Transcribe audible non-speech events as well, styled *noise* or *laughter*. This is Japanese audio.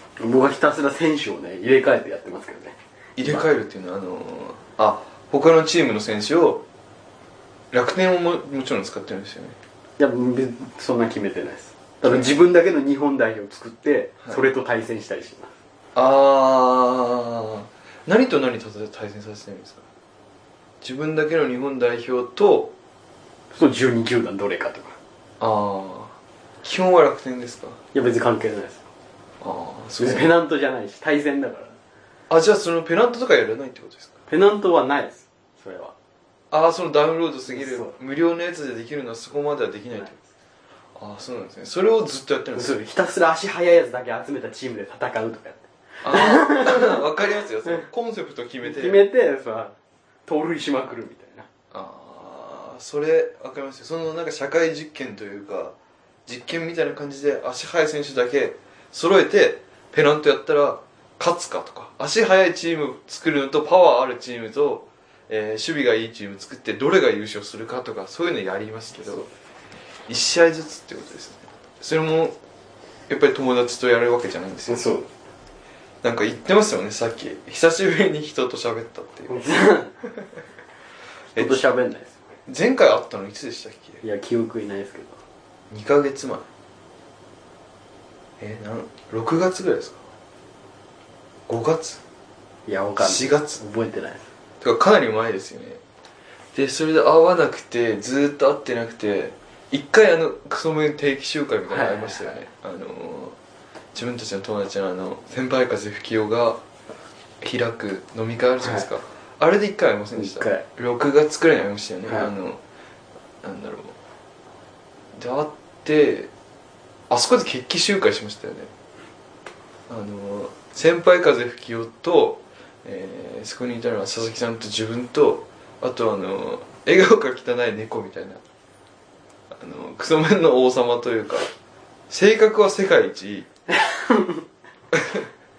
僕はひたすら選手をね入れ替えてやってますけどね入れ替えるっていうのはあのーあ他のチームの選手を楽天をももちろん使ってるんですよねいや別そんな決めてないですただ自分だけの日本代表を作ってはいそれと対戦したりします、ああ何と何と対戦させてるんですか自分だけの日本代表とそう12球団どれかとかああ基本は楽天ですかいや別に関係ないですああそう別にペナントじゃないし対戦だからあじゃあそのペナントとかやらないってことですかペナントはないですそれはああそのダウンロードすぎるそう無料のやつでできるのはそこまではできないっなていことああそうなんですねそれをずっとやってるんですそうひたすら足速いやつだけ集めたチームで戦うとかやってあ *laughs* あ分かりますよそのコンセプト決めて決めてさ盗塁しまくるみたいなああそれ分かりますよそのなんか社会実験というか実験みたいな感じで足速い選手だけ揃えてペナントやったら勝つかとか足速いチーム作るのとパワーあるチームと、えー守備がいいチーム作ってどれが優勝するかとかそういうのやりますけそうど1試合ずつってことですねそれもやっぱり友達とやるわけじゃないんですよ *laughs* そうなんか言ってましたよねさっき久しぶりに人と喋ったっていうちょっと喋んないです前回会ったのいつでしたっけいや記憶いないですけど2ヶ月前えー、なん6月ぐらいですか5月いやわかんない4月覚えてないですとかかなり前ですよねでそれで会わなくてずーっと会ってなくて一回あのクソメン定期集会みたいなのありましたよね、あのー自分たちの友達のあの先輩風吹雄が開く飲み会あるじゃないですか、あれで一回会いませんでした一回6月くらいに会いましたよね、はいあのなんだろうで会ってあそこで決起集会しましたよねあの先輩風吹雄と、えーそこにいたのは佐々木さんと自分とあとあの笑顔が汚い猫みたいなあのクソメンの王様というか性格は世界一いい